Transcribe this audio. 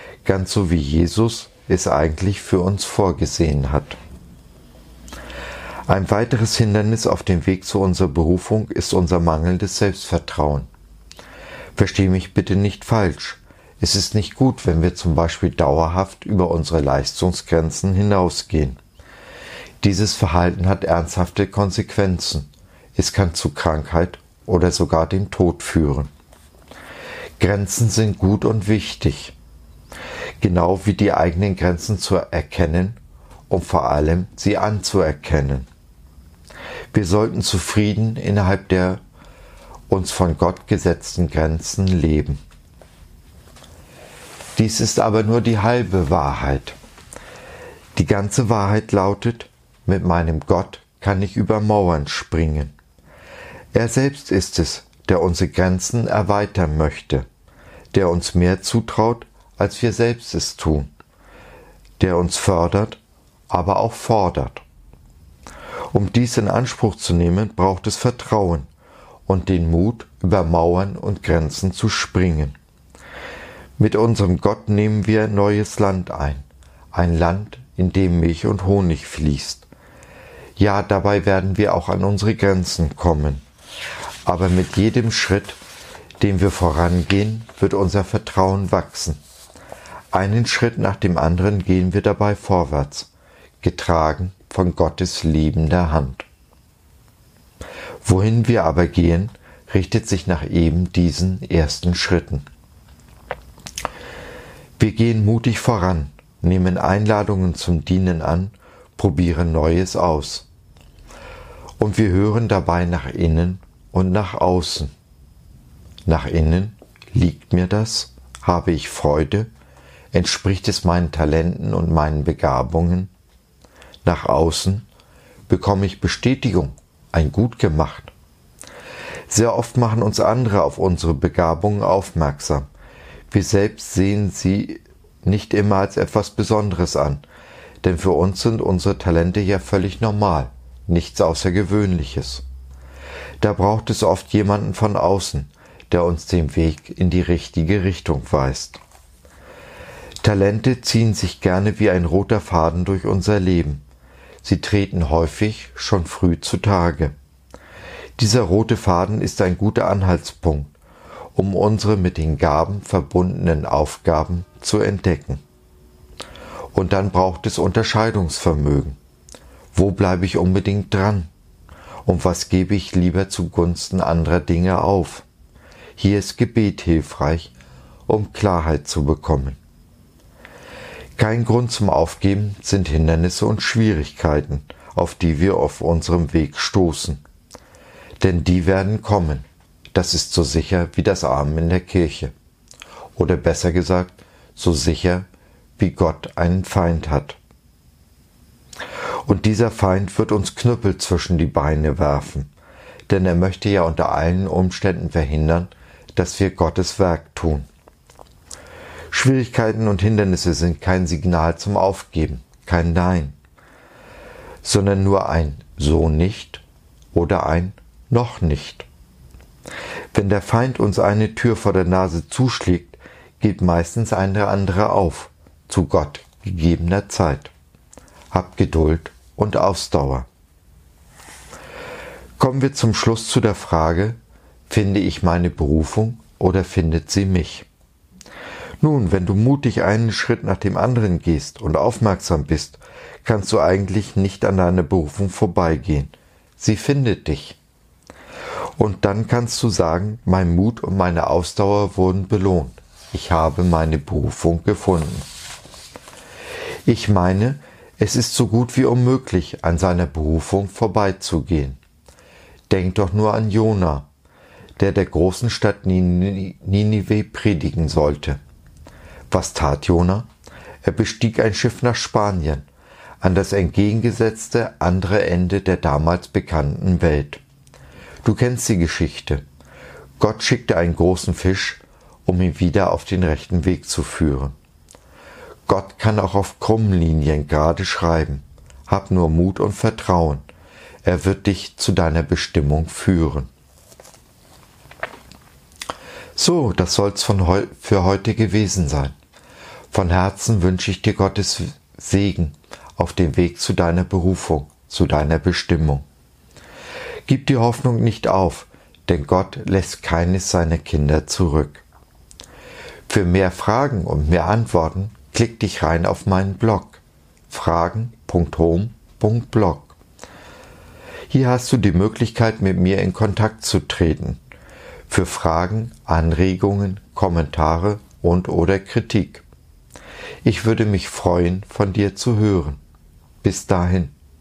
ganz so wie Jesus es eigentlich für uns vorgesehen hat. Ein weiteres Hindernis auf dem Weg zu unserer Berufung ist unser mangelndes Selbstvertrauen. Verstehe mich bitte nicht falsch. Es ist nicht gut, wenn wir zum Beispiel dauerhaft über unsere Leistungsgrenzen hinausgehen. Dieses Verhalten hat ernsthafte Konsequenzen. Es kann zu Krankheit oder sogar dem Tod führen. Grenzen sind gut und wichtig, genau wie die eigenen Grenzen zu erkennen und vor allem sie anzuerkennen. Wir sollten zufrieden innerhalb der uns von Gott gesetzten Grenzen leben. Dies ist aber nur die halbe Wahrheit. Die ganze Wahrheit lautet, mit meinem Gott kann ich über Mauern springen. Er selbst ist es, der unsere Grenzen erweitern möchte, der uns mehr zutraut, als wir selbst es tun, der uns fördert, aber auch fordert. Um dies in Anspruch zu nehmen, braucht es Vertrauen und den Mut, über Mauern und Grenzen zu springen. Mit unserem Gott nehmen wir neues Land ein, ein Land, in dem Milch und Honig fließt. Ja, dabei werden wir auch an unsere Grenzen kommen. Aber mit jedem Schritt, den wir vorangehen, wird unser Vertrauen wachsen. Einen Schritt nach dem anderen gehen wir dabei vorwärts, getragen von Gottes liebender Hand. Wohin wir aber gehen, richtet sich nach eben diesen ersten Schritten. Wir gehen mutig voran, nehmen Einladungen zum Dienen an, probieren Neues aus. Und wir hören dabei nach innen und nach außen. Nach innen liegt mir das? Habe ich Freude? Entspricht es meinen Talenten und meinen Begabungen? Nach außen bekomme ich Bestätigung, ein Gut gemacht. Sehr oft machen uns andere auf unsere Begabungen aufmerksam. Wir selbst sehen sie nicht immer als etwas Besonderes an, denn für uns sind unsere Talente ja völlig normal, nichts Außergewöhnliches. Da braucht es oft jemanden von außen, der uns den Weg in die richtige Richtung weist. Talente ziehen sich gerne wie ein roter Faden durch unser Leben. Sie treten häufig schon früh zutage. Dieser rote Faden ist ein guter Anhaltspunkt, um unsere mit den Gaben verbundenen Aufgaben zu entdecken. Und dann braucht es Unterscheidungsvermögen. Wo bleibe ich unbedingt dran? Und was gebe ich lieber zugunsten anderer Dinge auf? Hier ist Gebet hilfreich, um Klarheit zu bekommen. Kein Grund zum Aufgeben sind Hindernisse und Schwierigkeiten, auf die wir auf unserem Weg stoßen. Denn die werden kommen. Das ist so sicher wie das Amen in der Kirche. Oder besser gesagt, so sicher wie Gott einen Feind hat. Und dieser Feind wird uns Knüppel zwischen die Beine werfen, denn er möchte ja unter allen Umständen verhindern, dass wir Gottes Werk tun. Schwierigkeiten und Hindernisse sind kein Signal zum Aufgeben, kein Nein, sondern nur ein so nicht oder ein noch nicht. Wenn der Feind uns eine Tür vor der Nase zuschlägt, geht meistens eine andere auf, zu Gott gegebener Zeit. Habt Geduld und Ausdauer. Kommen wir zum Schluss zu der Frage, finde ich meine Berufung oder findet sie mich? Nun, wenn du mutig einen Schritt nach dem anderen gehst und aufmerksam bist, kannst du eigentlich nicht an deiner Berufung vorbeigehen. Sie findet dich. Und dann kannst du sagen, mein Mut und meine Ausdauer wurden belohnt. Ich habe meine Berufung gefunden. Ich meine, es ist so gut wie unmöglich, an seiner Berufung vorbeizugehen. Denk doch nur an Jona, der der großen Stadt Ninive predigen sollte. Was tat Jona? Er bestieg ein Schiff nach Spanien, an das entgegengesetzte andere Ende der damals bekannten Welt. Du kennst die Geschichte. Gott schickte einen großen Fisch, um ihn wieder auf den rechten Weg zu führen. Gott kann auch auf krummen Linien gerade schreiben. Hab nur Mut und Vertrauen. Er wird dich zu deiner Bestimmung führen. So, das soll's von heu für heute gewesen sein. Von Herzen wünsche ich dir Gottes Segen auf dem Weg zu deiner Berufung, zu deiner Bestimmung. Gib die Hoffnung nicht auf, denn Gott lässt keines seiner Kinder zurück. Für mehr Fragen und mehr Antworten klick dich rein auf meinen Blog fragen.home.blog. Hier hast du die Möglichkeit, mit mir in Kontakt zu treten. Für Fragen, Anregungen, Kommentare und oder Kritik. Ich würde mich freuen, von dir zu hören. Bis dahin,